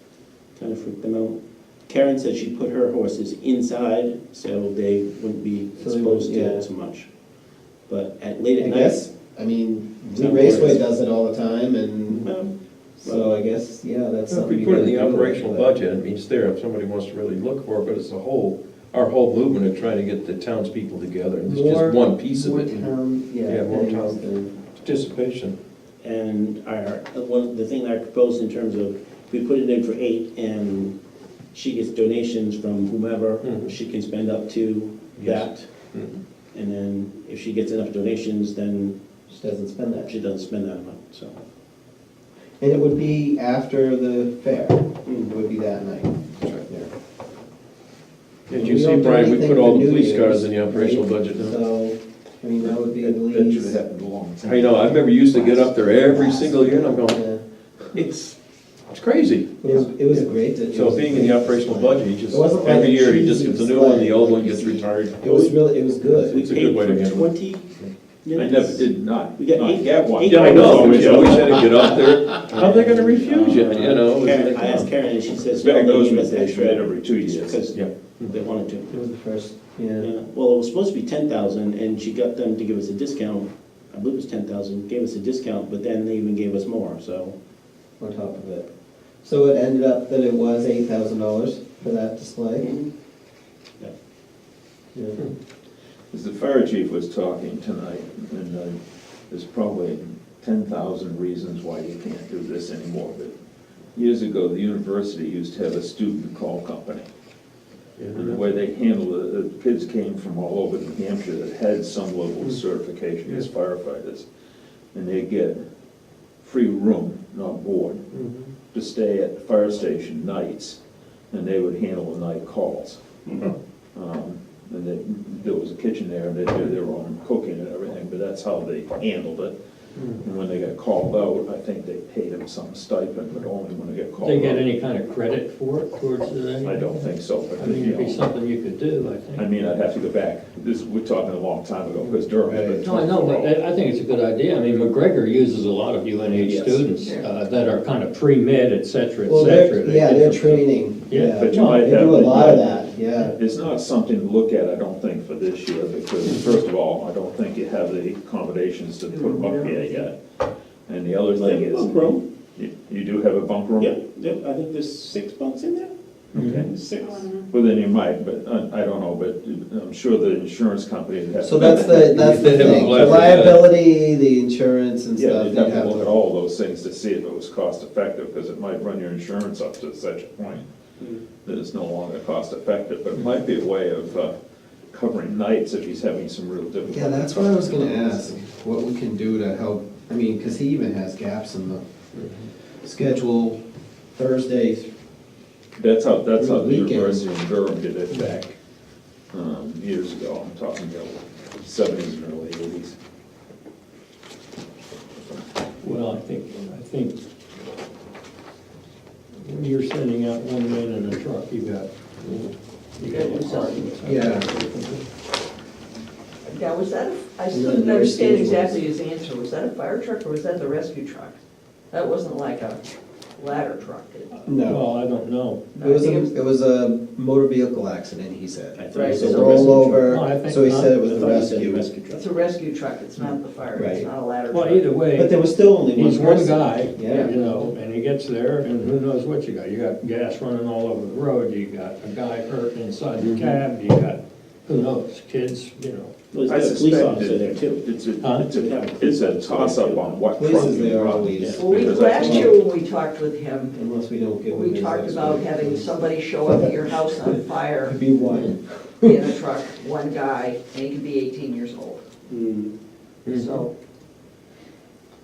kind of freaked them out. Karen said she put her horses inside, so they wouldn't be So they wouldn't- exposed to yeah. it too much. But at, late I at night, guess, I mean, Blue Some Raceway words. does it all the time, and well, so I guess, yeah, that's If something. we you put it in the gotta do, operational but- budget, I mean, it's there if somebody wants to really look for it, but it's a whole, our whole movement of trying to get the townspeople together, and it's More- just one piece of More it. and town, yeah. Yeah, more things town. than- Participation. And our, one, the thing that I proposed in terms of, we put it in for eight, and she gets donations from whomever, Mm-hmm. Mhm. she can spend up to Yes. that. Hmm. Mhm. And then if she gets enough donations, then She doesn't spend that. she doesn't spend that amount, so. And it would be after the fair, it Hmm. mm. would be that night. Yeah. As We you see, don't do Brian, we anything put all for the New police cars Year's, in the operational right? budget now. So, I mean, that would be at That should have least. happened a long time. I know, I remember you used to get up there every single year, and I'm going, Yeah. it's, it's crazy. It was, it was a great. it So was being in the great. operational budget, you It wasn't just, like every year, cheesy you just get the new one, the old one gets slide. retired. It was really, it was good. We It's a paid good way to for handle it. Twenty I minutes. never did not, We got not eight- get one. eight Yeah, I know, dollars. you always had to get up there, how are they gonna refuse you, you know? it's Karen, like, uh, I asked Karen, and she says, Back no, they those gave us days, extra. we did every two years. Because Yeah. they wanted to. It was the first, yeah. Yeah, Well, it was supposed to be ten thousand, and she got them to give us a discount, I believe it was ten thousand, gave us a discount, but then they even gave us more, so. on top of it. So it ended up that it was eight thousand dollars for that display. Yeah. As the fire chief was talking tonight, and uh, there's probably ten thousand reasons why you can't do this anymore, but years ago, the university used to have a student call company. And the Mm-hmm. Yeah. way they handled it, the kids came from all over New Hampshire that had some Mm-hmm. level of certification as firefighters. And they get free room, not board, to stay at the fire station nights, and they would handle the night calls. Mm-hmm. Um, And they, there was a kitchen there, and they did their own cooking and everything, but that's how they handled it. Mm. And when they got called out, I think they paid them some stipend, but only when they got called out. They get any kind of credit for it towards the, I don't think so, but. I mean, you it'd be know. something you could do, I I think. mean, I'd have to go back, this, we're talking a long time ago, because Durham has been. No, I know, but I- I think it's a good idea. I mean, McGregor uses a lot of UNH Yes. students uh, that are kind of pre-med, et cetera, et Well, they're, cetera. yeah, get they're them- training, Yeah, yeah. but you No, might They have do a the- lot of that, yeah. It's not something to look at, I don't think, for this year, because first of all, I don't think you have the accommodations to put them up here yet. And the other thing is, Room? you- you do have a bunk room? uh, Yeah, yeah, I think there's six bunks in there, Okay, six. well, then you might, but uh, I, I don't know, but I'm sure the insurance company would have. So that's the, that's the They have a thing, the blast with that. liability, the insurance and Yeah, stuff, you'd you'd have to have look at to. all those things to see if it was cost effective, because it might run your insurance up to such a point Mm-hmm. that it's no longer cost effective, but it might be a way of uh, covering nights if he's having some real difficulty. Yeah, that's what I was gonna ask, what we can do to help, I mean, cause he even has gaps in the schedule Thursdays. That's how, that's how the Weekend. University of Durham did it back um, years ago, I'm talking about seventies and early eighties. Well, I think, I think when you're sending out one man in a truck, you got, you got a party. Yeah. Now, was that, a- I Yeah, still the didn't understand rescue was- exactly his answer. Was that a fire truck or was that the rescue truck? That wasn't like a ladder truck. It- No, Well, I don't know. it was, a- it was a motor vehicle accident, he said. I think Right, it's so a roll No, Oh, I over, think so he not. said it was rescue truck. I the thought you said rescue. rescue truck. It's a rescue truck, it's not the fire, Right. it's not a ladder truck. Well, either way. But there was still only one He's one person. guy, Yeah. you know, and he gets there, and who knows what you got, you got gas running all over the road, you got a guy hurt inside Mm-hmm. the cab, you got, who knows, kids, you know. Well, I there's a police suspect officer it- there too. It's Huh? a, it's a, it's a toss-up on what truck Police is you there run. always, Well, we, Because I- last year when we talked with him, unless we don't give them. we his talked last about one. having somebody show up at your house on fire Could be one. in a truck, one guy, and he could be eighteen years old. Mm. Mm-hmm. So,